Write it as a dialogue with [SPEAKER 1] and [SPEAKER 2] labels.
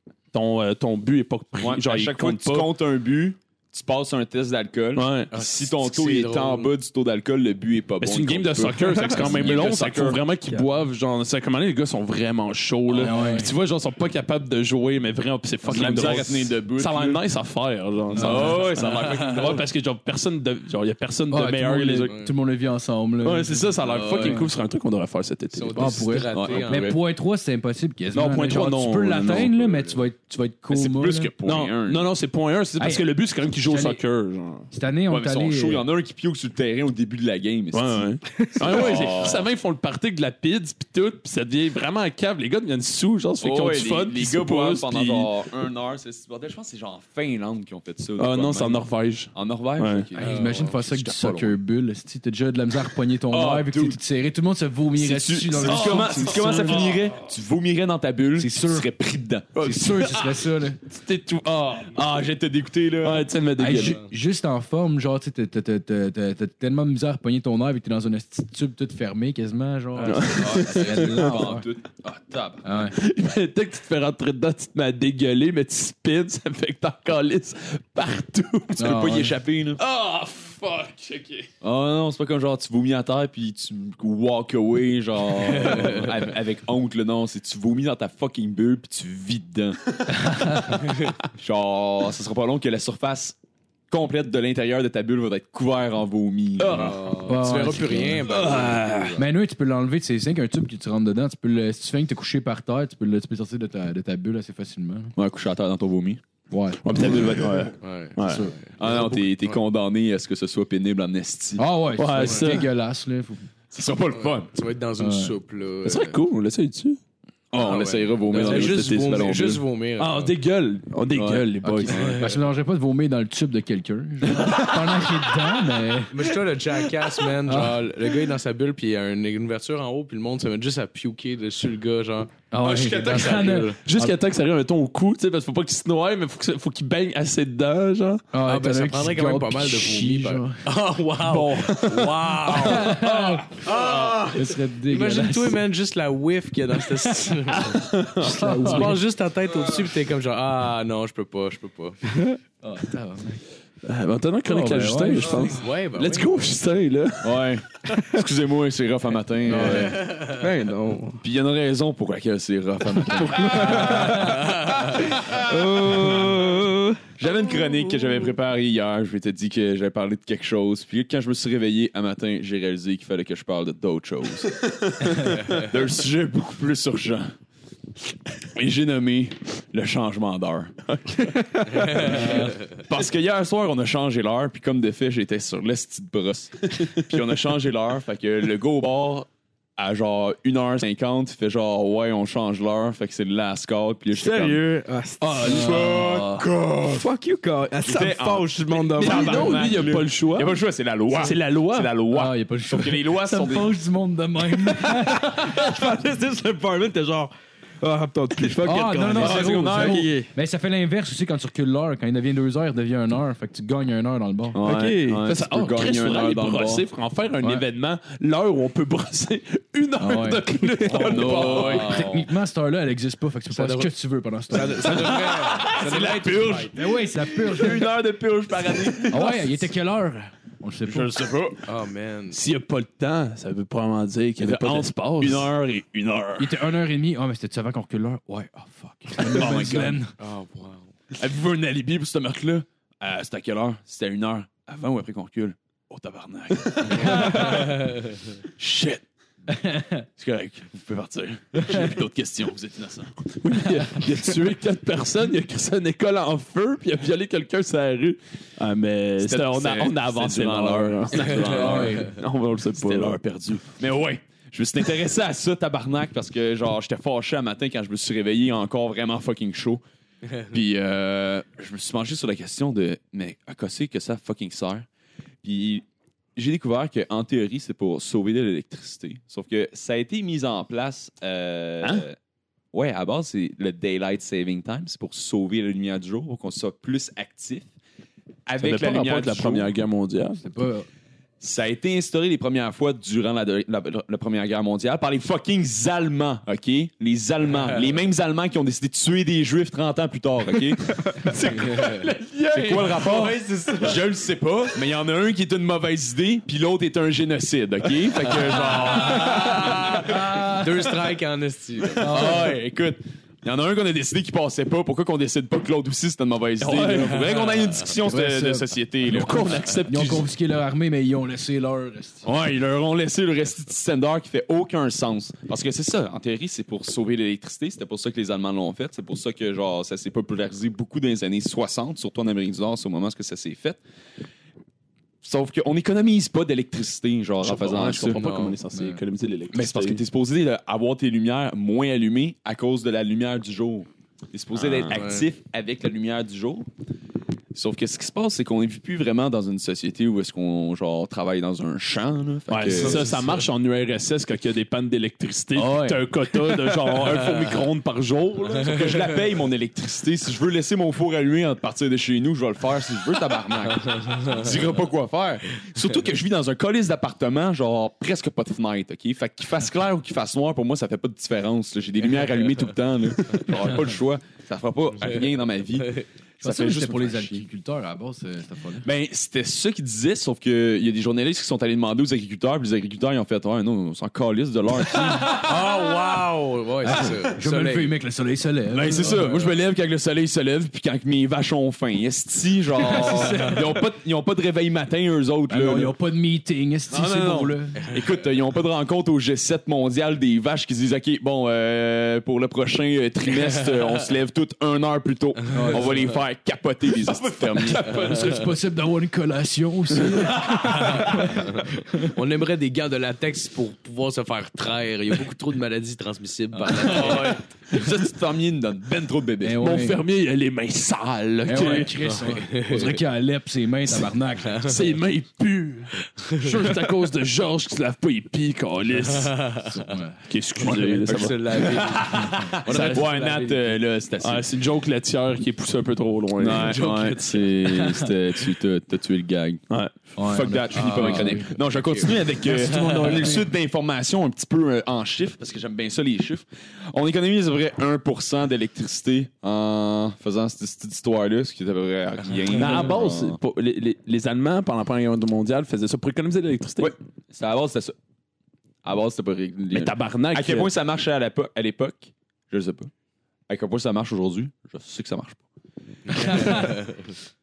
[SPEAKER 1] ton, euh, ton but est pas pris.
[SPEAKER 2] Ouais,
[SPEAKER 1] genre,
[SPEAKER 2] à
[SPEAKER 1] il
[SPEAKER 2] chaque fois que
[SPEAKER 1] compte
[SPEAKER 2] tu
[SPEAKER 1] pas.
[SPEAKER 2] comptes un but, tu passes un test d'alcool.
[SPEAKER 1] Ouais.
[SPEAKER 3] Ah,
[SPEAKER 2] Puis Si
[SPEAKER 4] c'est-
[SPEAKER 2] ton
[SPEAKER 4] c'est
[SPEAKER 2] taux
[SPEAKER 4] que
[SPEAKER 2] il
[SPEAKER 4] c'est
[SPEAKER 2] est en
[SPEAKER 4] drôle.
[SPEAKER 2] bas du taux d'alcool, le but est pas
[SPEAKER 1] Mais
[SPEAKER 2] bon.
[SPEAKER 1] c'est une game de soccer, fait que c'est quand même
[SPEAKER 2] une game
[SPEAKER 1] long,
[SPEAKER 2] de
[SPEAKER 1] ça faut
[SPEAKER 2] soccer.
[SPEAKER 1] vraiment qu'ils boivent, genre, c'est quand même les gars sont vraiment chauds, là.
[SPEAKER 3] Ah ouais.
[SPEAKER 1] Puis tu vois, genre, ils sont pas capables de jouer, mais vraiment, puis c'est
[SPEAKER 2] C'est
[SPEAKER 1] fucking
[SPEAKER 2] la misère
[SPEAKER 1] drôle.
[SPEAKER 2] à tenir debout.
[SPEAKER 1] Ça a l'air nice à faire, genre. Ça a l'air-
[SPEAKER 2] Ah ouais, ça a l'air
[SPEAKER 1] Ouais, parce que, genre, personne de, genre, y a personne de
[SPEAKER 3] Ah, tout,
[SPEAKER 1] meilleur que les
[SPEAKER 3] le
[SPEAKER 1] autres.
[SPEAKER 3] monde, tout le monde le vit ensemble. là.
[SPEAKER 1] Ouais, c'est ça, ça a l'air
[SPEAKER 4] Ah
[SPEAKER 1] fucking
[SPEAKER 4] ouais.
[SPEAKER 1] cool, c'est un truc qu'on devrait faire cet été.
[SPEAKER 4] Ils sont
[SPEAKER 3] Ah, pour
[SPEAKER 4] déshydratés
[SPEAKER 2] vrai.
[SPEAKER 4] en-
[SPEAKER 3] Mais point 3, c'est impossible quasiment.
[SPEAKER 1] Non, point
[SPEAKER 3] là. Genre,
[SPEAKER 1] 3,
[SPEAKER 3] Tu peux
[SPEAKER 1] non,
[SPEAKER 3] l'atteindre,
[SPEAKER 1] non.
[SPEAKER 3] là, mais tu vas être, tu vas être
[SPEAKER 2] Mais
[SPEAKER 3] coma.
[SPEAKER 2] c'est plus
[SPEAKER 3] là.
[SPEAKER 2] que point
[SPEAKER 1] Non,
[SPEAKER 2] un.
[SPEAKER 1] non, non, c'est point 1. C'est parce
[SPEAKER 3] Hey,
[SPEAKER 1] que le but, c'est quand même qu'ils jouent au
[SPEAKER 3] j'allais-
[SPEAKER 1] soccer. Genre.
[SPEAKER 3] Cette année, on
[SPEAKER 2] Ouais,
[SPEAKER 3] est
[SPEAKER 2] mais ils sont
[SPEAKER 3] allé...
[SPEAKER 2] chauds. Il y en a un qui pioque sur le terrain au début de la game.
[SPEAKER 1] euh, Ouais,
[SPEAKER 2] c'est-
[SPEAKER 1] ouais. Ah, ouais, ouais, c'est-
[SPEAKER 2] Oh.
[SPEAKER 1] Puis ça va, ils font le party avec de la pizza, puis tout, puis ça devient vraiment un cave. Les gars deviennent sous, genre, ça fait qu'ils ont
[SPEAKER 2] Oh, Ouais,
[SPEAKER 1] du
[SPEAKER 2] les-
[SPEAKER 1] fun.
[SPEAKER 2] Les gars boivent pendant genre un heure. c'est- c'est- Je pense que c'est genre en Finlande qui ont fait ça.
[SPEAKER 1] Ah non,
[SPEAKER 2] Quoi,
[SPEAKER 1] c'est en
[SPEAKER 2] même.
[SPEAKER 1] Norvège.
[SPEAKER 2] En Norvège?
[SPEAKER 1] Ouais.
[SPEAKER 2] ok.
[SPEAKER 3] euh, Hey, Imagine faire ça avec du soccer bull. Si t'as déjà de la misère à poigner ton
[SPEAKER 2] Ah,
[SPEAKER 3] verre, vu que t'es
[SPEAKER 2] dude.
[SPEAKER 3] tout serré, tout le monde se vomirait
[SPEAKER 2] Si
[SPEAKER 3] dessus
[SPEAKER 2] tu-
[SPEAKER 3] dans le
[SPEAKER 2] Ah, si tu
[SPEAKER 3] sol.
[SPEAKER 2] comment- si tu comment ça finirait?
[SPEAKER 1] Ah,
[SPEAKER 2] Tu vomirais dans ta bulle,
[SPEAKER 3] C'est
[SPEAKER 2] puis
[SPEAKER 3] sûr.
[SPEAKER 2] tu serais pris dedans.
[SPEAKER 3] C'est sûr que ce serait ça, là.
[SPEAKER 1] C'était tout. Ah,
[SPEAKER 2] Ah, j'étais dégoûté, là.
[SPEAKER 1] ouais, tu sais, mais
[SPEAKER 3] Hey,
[SPEAKER 1] dégueulasse.
[SPEAKER 3] ju- juste en forme, genre, tu sais, t'as- t'as- t'as t'as- t'as tellement de misère à pogner ton air vu que t'es dans un esti de tube tout fermé quasiment, genre.
[SPEAKER 2] Avant
[SPEAKER 3] Ah,
[SPEAKER 2] tout. Ah, tabarnak.
[SPEAKER 3] ouais.
[SPEAKER 1] Dès que tu te fais rentrer dedans, tu te mets à dégueuler, mais tu spins, ça fait que t'en calisses partout.
[SPEAKER 2] Tu peux
[SPEAKER 3] Ah,
[SPEAKER 2] pas y
[SPEAKER 3] ouais.
[SPEAKER 2] échapper, là.
[SPEAKER 1] Ah, fuck, ok.
[SPEAKER 2] Oh non, c'est pas comme genre tu vomis à terre puis tu walk away, genre euh, avec avec honte, là. Non, c'est tu vomis dans ta fucking bulle puis tu vis dedans. genre, ça sera pas long que la surface complète de l'intérieur de ta bulle va être couvert en vomi.
[SPEAKER 1] Ah!
[SPEAKER 3] Bon,
[SPEAKER 4] tu verras
[SPEAKER 3] ouais,
[SPEAKER 4] plus
[SPEAKER 3] c'est
[SPEAKER 4] rien. ben, ouais.
[SPEAKER 3] Mais non, tu peux l'enlever de ses cinq, un tube que tu rentres dedans. Tu peux le, si tu finis de te coucher par terre, tu peux, le, tu peux sortir de ta, de ta bulle assez facilement.
[SPEAKER 2] Ouais, coucher à terre dans ton vomi.
[SPEAKER 3] Ouais.
[SPEAKER 1] Ouais, puis ta bulle va être- ouais.
[SPEAKER 4] Ouais.
[SPEAKER 1] Ouais.
[SPEAKER 3] c'est sûr.
[SPEAKER 2] Ah non, t'es t'es condamné à ce que ce soit pénible en esti.
[SPEAKER 3] Ah ouais,
[SPEAKER 1] Ouais,
[SPEAKER 3] c'est
[SPEAKER 1] ça.
[SPEAKER 3] dégueulasse. Là. Faut-
[SPEAKER 2] Ce sera pas le fun.
[SPEAKER 4] Tu vas être dans une
[SPEAKER 3] Ouais.
[SPEAKER 4] soupe, là.
[SPEAKER 1] Ça serait
[SPEAKER 4] euh,
[SPEAKER 1] cool, on l'essaye dessus.
[SPEAKER 2] Oh, on
[SPEAKER 4] Ah ouais.
[SPEAKER 2] essayera vomir
[SPEAKER 1] Ben,
[SPEAKER 4] Ouais,
[SPEAKER 2] dans les
[SPEAKER 4] juste
[SPEAKER 2] tétés, ce ballon
[SPEAKER 4] vomir. Juste
[SPEAKER 2] bleu.
[SPEAKER 4] vomir.
[SPEAKER 1] Ah, on
[SPEAKER 4] là.
[SPEAKER 1] dégueule. On dégueule,
[SPEAKER 2] Ouais.
[SPEAKER 1] les boys.
[SPEAKER 3] Ok. Ben, ça me dérangeait pas de vomir dans le tube de quelqu'un. genre, Pendant qu'il est dedans, mais.
[SPEAKER 4] Mais je suis le jackass, man. Genre, le gars est dans sa bulle, puis il y a une, une ouverture en haut, puis le monde se met juste à puker dessus le gars, genre.
[SPEAKER 3] Ah ouais, il
[SPEAKER 4] jusqu'à
[SPEAKER 3] est
[SPEAKER 4] temps
[SPEAKER 3] dans
[SPEAKER 4] que ça
[SPEAKER 3] sa bulle.
[SPEAKER 4] arrive.
[SPEAKER 1] Jusqu'à temps que ça arrive, mettons, au cou, tu sais, parce qu'il faut pas qu'il se noie, mais faut que ça- faut qu'il baigne assez dedans, genre.
[SPEAKER 3] Ah,
[SPEAKER 4] Ah, ben,
[SPEAKER 3] t'en as
[SPEAKER 4] ça
[SPEAKER 3] un qui
[SPEAKER 4] prendrait
[SPEAKER 3] se
[SPEAKER 4] quand même
[SPEAKER 3] gâte
[SPEAKER 4] pas mal
[SPEAKER 3] puis
[SPEAKER 4] de
[SPEAKER 3] chie,
[SPEAKER 4] vomi, par-
[SPEAKER 3] genre.
[SPEAKER 4] Oh, wow!
[SPEAKER 3] Ça serait dégueulasse.
[SPEAKER 4] Imagine-toi, man, juste la whiff qu'il y a dans cette style. tu passes juste ta tête au-dessus, pis t'es comme genre, ah non, je peux pas, je peux pas.
[SPEAKER 2] Ah,
[SPEAKER 1] Euh, maintenant, chronique
[SPEAKER 3] Oh, ben
[SPEAKER 1] à Justin,
[SPEAKER 3] ouais,
[SPEAKER 1] je pense.
[SPEAKER 4] Ouais, ben.
[SPEAKER 1] Let's
[SPEAKER 4] oui.
[SPEAKER 1] go, Justin, là.
[SPEAKER 2] Ouais. Excusez-moi, c'est rough à matin. euh,
[SPEAKER 5] Ben non.
[SPEAKER 2] Puis il y a une raison pourquoi que c'est rough à matin.
[SPEAKER 5] Euh,
[SPEAKER 2] J'avais une chronique que j'avais préparée hier. Je m'étais dit que j'avais parlé de quelque chose. Puis quand je me suis réveillé un matin, j'ai réalisé qu'il fallait que je parle de d'autres choses. D'un sujet beaucoup plus urgent. Et j'ai nommé le changement d'heure. Parce que hier soir, on a changé l'heure. Puis comme de fait, j'étais sur l'esti de brosse. Puis on a changé l'heure. Fait que le go bar à genre 1h50, il fait genre ouais, on change l'heure. Fait que c'est le last call. Puis là, j'étais comme,
[SPEAKER 5] Sérieux? Ah, c'est-
[SPEAKER 1] Ah.
[SPEAKER 2] Fuck off.
[SPEAKER 5] Fuck you, car. Ah, Ça me
[SPEAKER 2] J'étais en-
[SPEAKER 5] fâche, je m'en donne.
[SPEAKER 2] Mais
[SPEAKER 1] Non, lui, il a
[SPEAKER 2] là.
[SPEAKER 1] pas le choix.
[SPEAKER 2] Il a pas le choix, c'est la loi.
[SPEAKER 1] C'est la loi.
[SPEAKER 2] C'est la loi.
[SPEAKER 3] Ah, y a pas le choix.
[SPEAKER 2] Sauf que les lois
[SPEAKER 3] Ça
[SPEAKER 2] sont
[SPEAKER 3] me
[SPEAKER 2] des...
[SPEAKER 3] fâche du monde de même.
[SPEAKER 5] C'est juste le barman, t'es genre. Ah, putain, plus fuck
[SPEAKER 3] Ah,
[SPEAKER 5] you,
[SPEAKER 3] non,
[SPEAKER 5] car.
[SPEAKER 3] non,
[SPEAKER 5] Ah,
[SPEAKER 3] zéro,
[SPEAKER 5] c'est bon,
[SPEAKER 3] zéro.
[SPEAKER 5] ok.
[SPEAKER 3] Mais ça fait l'inverse aussi quand tu recules l'heure. Quand il devient deux heures, il devient une heure. Fait que tu gagnes une heure dans le bar.
[SPEAKER 5] Ok.
[SPEAKER 1] Ça, ça,
[SPEAKER 2] tu
[SPEAKER 1] oh,
[SPEAKER 2] peux
[SPEAKER 1] Chris,
[SPEAKER 2] gagner un
[SPEAKER 1] faudrait
[SPEAKER 2] heure
[SPEAKER 1] les
[SPEAKER 2] dans le
[SPEAKER 1] brosser,
[SPEAKER 2] bar.
[SPEAKER 1] faudrait en faire un
[SPEAKER 3] Ouais.
[SPEAKER 1] événement, l'heure où on peut brosser une heure
[SPEAKER 3] Ah ouais.
[SPEAKER 1] de plus dans
[SPEAKER 2] Oh
[SPEAKER 1] le bar.
[SPEAKER 2] non.
[SPEAKER 3] euh, Techniquement, cette heure-là, elle existe pas. Fait que tu peux
[SPEAKER 4] Ça
[SPEAKER 3] faire ce
[SPEAKER 4] devrait-
[SPEAKER 3] que tu veux pendant ce
[SPEAKER 4] Ça,
[SPEAKER 3] temps-là.
[SPEAKER 4] de- ça devrait.
[SPEAKER 1] C'est la purge.
[SPEAKER 3] Mais oui, ça purge.
[SPEAKER 1] Une heure de purge par année.
[SPEAKER 3] Ah ouais, il était quelle heure? On le sait pas.
[SPEAKER 1] sais pas.
[SPEAKER 4] Oh, man.
[SPEAKER 1] S'il n'y a pas le temps, ça veut probablement dire qu'il y a pas de passe. Une heure et une heure.
[SPEAKER 3] Il était 1h30. Ah, mais c'était avant qu'on recule l'heure? Ouais, oh fuck.
[SPEAKER 1] Oh my God.
[SPEAKER 3] Glenn.
[SPEAKER 4] Oh, wow.
[SPEAKER 1] Avez-vous un alibi pour ce meurtre-là? Euh, C'était à quelle heure? C'était à une heure. Avant ou après qu'on recule? Au tabarnak. Shit. C'est correct. Vous pouvez partir. J'ai plus d'autres questions. Vous êtes innocent. Oui, il a, il a tué quatre personnes. Il a cassé une école en feu. Puis il a violé quelqu'un sur la rue. Ah, mais c'était- on, a,
[SPEAKER 2] c'était-
[SPEAKER 1] on a avancé
[SPEAKER 2] c'était
[SPEAKER 1] dans
[SPEAKER 2] durant
[SPEAKER 1] l'heure.
[SPEAKER 2] l'heure.
[SPEAKER 1] hein. C'était durant l'heure. Non, on le sait pas.
[SPEAKER 2] C'était l'heure
[SPEAKER 1] perdue.
[SPEAKER 2] Mais ouais, je me suis intéressé à ça, tabarnak, parce que genre, j'étais fâché un matin quand je me suis réveillé encore vraiment fucking chaud. Puis euh, je me suis penché sur la question de mais à quoi c'est que ça fucking sert? Puis j'ai découvert que en théorie, c'est pour sauver de l'électricité. Sauf que ça a été mis en place. euh,
[SPEAKER 1] Hein?
[SPEAKER 2] Ouais, à base, c'est le Daylight Saving Time. C'est pour sauver la lumière du jour, pour qu'on soit plus actif. Avec la lumière
[SPEAKER 1] de la
[SPEAKER 2] du jour.
[SPEAKER 1] Première Guerre mondiale.
[SPEAKER 3] C'est pas.
[SPEAKER 2] Ça a été instauré les premières fois durant la, la- la Première Guerre mondiale par les fucking Allemands, OK? Les Allemands. les mêmes Allemands qui ont décidé de tuer des Juifs 30 ans plus tard, OK? C'est quoi le rapport? Je le sais pas, mais il y en a un qui est une mauvaise idée, puis l'autre est un génocide, OK? Fait que genre...
[SPEAKER 4] Deux strikes en esti. là.
[SPEAKER 2] Ah ouais, écoute... Il y en a un qu'on a décidé qui passait pas. Pourquoi qu'on décide pas que l'autre aussi c'était une mauvaise idée?
[SPEAKER 1] Ouais.
[SPEAKER 2] Il faudrait qu'on ait une discussion
[SPEAKER 3] C'est vrai,
[SPEAKER 2] de,
[SPEAKER 3] ça.
[SPEAKER 2] de société. là.
[SPEAKER 1] Pourquoi on accepte
[SPEAKER 3] Ils ont
[SPEAKER 1] qu'ils-
[SPEAKER 3] confisqué leur armée, mais ils ont laissé leur. esti.
[SPEAKER 2] Ouais, ils leur ont laissé le reste de standard qui fait aucun sens. Parce que c'est ça, en théorie, c'est pour sauver l'électricité. C'était pour ça que les Allemands l'ont fait. C'est pour ça que genre ça s'est popularisé beaucoup dans les années 60, surtout en Amérique du Nord, c'est au moment où ça s'est fait. Sauf qu'on n'économise pas d'électricité, genre, en faisant
[SPEAKER 1] Ouais, je
[SPEAKER 2] ça.
[SPEAKER 1] comprends pas
[SPEAKER 4] Non,
[SPEAKER 1] comment on est censé
[SPEAKER 3] mais-
[SPEAKER 1] économiser l'électricité.
[SPEAKER 2] Mais c'est parce que t'es supposé là, avoir tes lumières moins allumées à cause de la lumière du jour. T'es supposé
[SPEAKER 1] Ah,
[SPEAKER 2] être
[SPEAKER 4] ouais.
[SPEAKER 2] actif avec la lumière du jour. Sauf que ce qui se passe, c'est qu'on n'est plus vraiment dans une société où est-ce qu'on genre travaille dans un champ. là. Fait
[SPEAKER 1] Ouais,
[SPEAKER 2] que-
[SPEAKER 1] c'est ça, ça marche en URSS quand il y a des pannes d'électricité.
[SPEAKER 2] Ah ouais.
[SPEAKER 1] T'as un quota de genre un four micro-ondes par jour. là.
[SPEAKER 2] Sauf que je la paye, mon électricité. Si je veux laisser mon four allumé en partir de chez nous, je vais le faire si je veux, tabarnak. Tu diras pas quoi faire. Surtout que je vis dans un colis d'appartement, genre presque pas de fenêtre, OK? Fait qu'il fasse clair ou qu'il fasse noir, pour moi, ça fait pas de différence. là. J'ai des lumières allumées tout le temps. là. J'aurai pas le choix. Ça fera pas rien dans ma vie.
[SPEAKER 3] Ça
[SPEAKER 1] fait
[SPEAKER 3] fait
[SPEAKER 1] juste
[SPEAKER 3] juste pour
[SPEAKER 1] me
[SPEAKER 3] les
[SPEAKER 1] faire chier.
[SPEAKER 3] agriculteurs à la base, euh, cette affaire-là.
[SPEAKER 2] Ben, c'était ça qu'ils disaient, sauf qu'il y a des journalistes qui sont allés demander aux agriculteurs, puis les agriculteurs, ils ont fait Ouais, non, on s'en calisse de leur.
[SPEAKER 4] Oh, wow! Ouais, c'est ça.
[SPEAKER 3] Je me
[SPEAKER 4] Soleil.
[SPEAKER 3] lève mec, le soleil se lève.
[SPEAKER 2] ben, c'est ça. Moi, je me lève quand le soleil se lève, puis quand mes vaches ont faim. Esti, genre. ils, ont pas, de- ils ont pas de réveil matin, eux autres,
[SPEAKER 3] Ah
[SPEAKER 2] là.
[SPEAKER 3] non, ils
[SPEAKER 2] là.
[SPEAKER 3] n'ont pas de meeting, est-ce
[SPEAKER 2] Non,
[SPEAKER 3] que c'est
[SPEAKER 2] non,
[SPEAKER 3] beau,
[SPEAKER 2] non.
[SPEAKER 3] là?
[SPEAKER 2] Écoute, euh, ils ont pas de rencontre au G7 mondial des vaches qui se disent OK, bon, euh, pour le prochain euh, trimestre, euh, on se lève toutes un heure plus tôt. on va les faire capoter, les esti de fermiers.
[SPEAKER 3] Est-ce que c'est possible d'avoir une collation aussi?
[SPEAKER 4] On aimerait des gants de latex pour pouvoir se faire traire. Il y a beaucoup trop de maladies transmissibles par la
[SPEAKER 2] Ça, c'est fermier, ils nous donnent ben trop de bébés.
[SPEAKER 3] Eh
[SPEAKER 1] Mon
[SPEAKER 3] ouais.
[SPEAKER 1] fermier, il a les mains sales.
[SPEAKER 3] Eh
[SPEAKER 1] ok?
[SPEAKER 3] ouais, Chris, ouais. on dirait qu'il a lèpre ses mains, tabarnak.
[SPEAKER 1] Ses mains puent. Je suis sûr que c'est à cause de Georges qui se lave pas les pieds, câlisse. Ok, excusez, là, ça va.
[SPEAKER 2] On aurait ouais, Nat, euh, là, c'est assez.
[SPEAKER 1] Ah, c'est une joke laitière qui est poussée un peu trop loin.
[SPEAKER 2] Ouais, ouais, c'est- c'était- tu t'as- t'as tué le gag.
[SPEAKER 1] Ouais.
[SPEAKER 2] Fuck that, je finis pas ma chronique. Non, je continue avec euh, une suite d'informations un petit peu euh, en chiffres, parce que j'aime bien ça, les chiffres. On économise à peu près 1% d'électricité en faisant cette, cette histoire-là, ce qui est à peu près rien.
[SPEAKER 1] Mais à la base, c'est pas- les, les- les Allemands, pendant la Première Guerre mondiale, faisaient ça pour économiser de l'électricité.
[SPEAKER 2] Ouais. C'est à la base, c'était ça. À la base, c'était pas réglé.
[SPEAKER 1] Mais tabarnak. euh,
[SPEAKER 2] À quel point ça marchait à la po- à l'époque, je sais pas. À quel point ça marche aujourd'hui, je sais que ça marche pas.